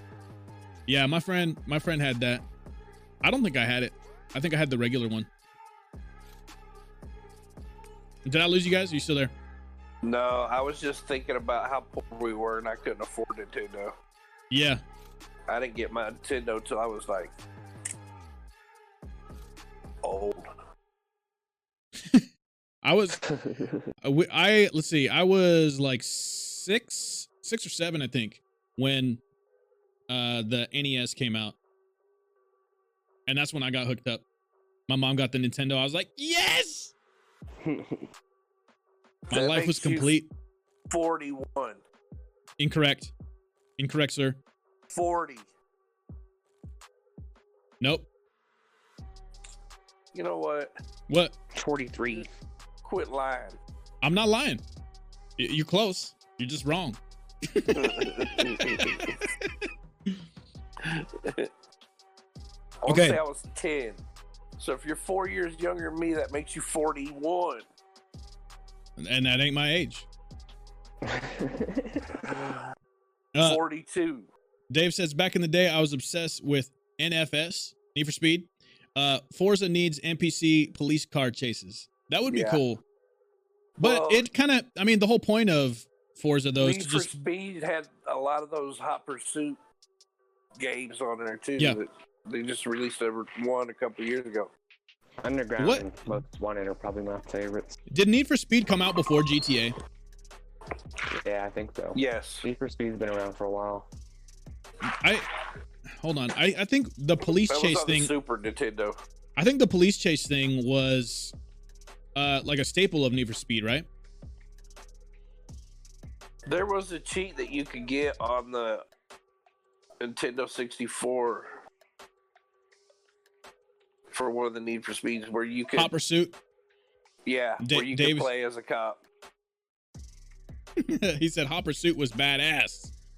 Yeah, my friend, my friend had that. I don't think I had it. I think I had the regular one. Did I lose you guys? Are you still there? No, I was just thinking about how poor we were, and I couldn't afford Nintendo. Yeah. I didn't get my Nintendo till I was like old. I was I, w- I- let's see. I was like six, six or seven, I think, when uh the NES came out, and that's when I got hooked up. My mom got the Nintendo. I was like, yes, my That life was makes you complete. Forty-one. Incorrect, incorrect, sir. Forty. Nope. You know what? What? 43. Quit lying. I'm not lying. Y- You're close. You're just wrong. I want Okay. to say I was 10. So if you're four years younger than me, that makes you 41. And that ain't my age. Uh, 42. Dave says back in the day I was obsessed with NFS, Need for Speed. Uh Forza needs NPC police car chases. That would be Yeah. cool. But Well- it kind of I mean the whole point of Forza though is Need to for just Speed had a lot of those hot pursuit games on there too. Yeah. That they just released a, one a couple years ago. Underground What? and Most Wanted are probably my favorites. did Need for Speed come out before GTA? Yeah, I think so. Yes. Need for Speed's been around for a while. I hold on. I, I think the police That was chase on the thing Super Nintendo. I think the police chase thing was uh like a staple of Need for Speed, right? There was a cheat that you could get on the Nintendo 64 for one of the Need for Speeds where you could Hot Pursuit. Yeah, Da- where you Dave can is- play as a cop. he said Hot Pursuit was badass.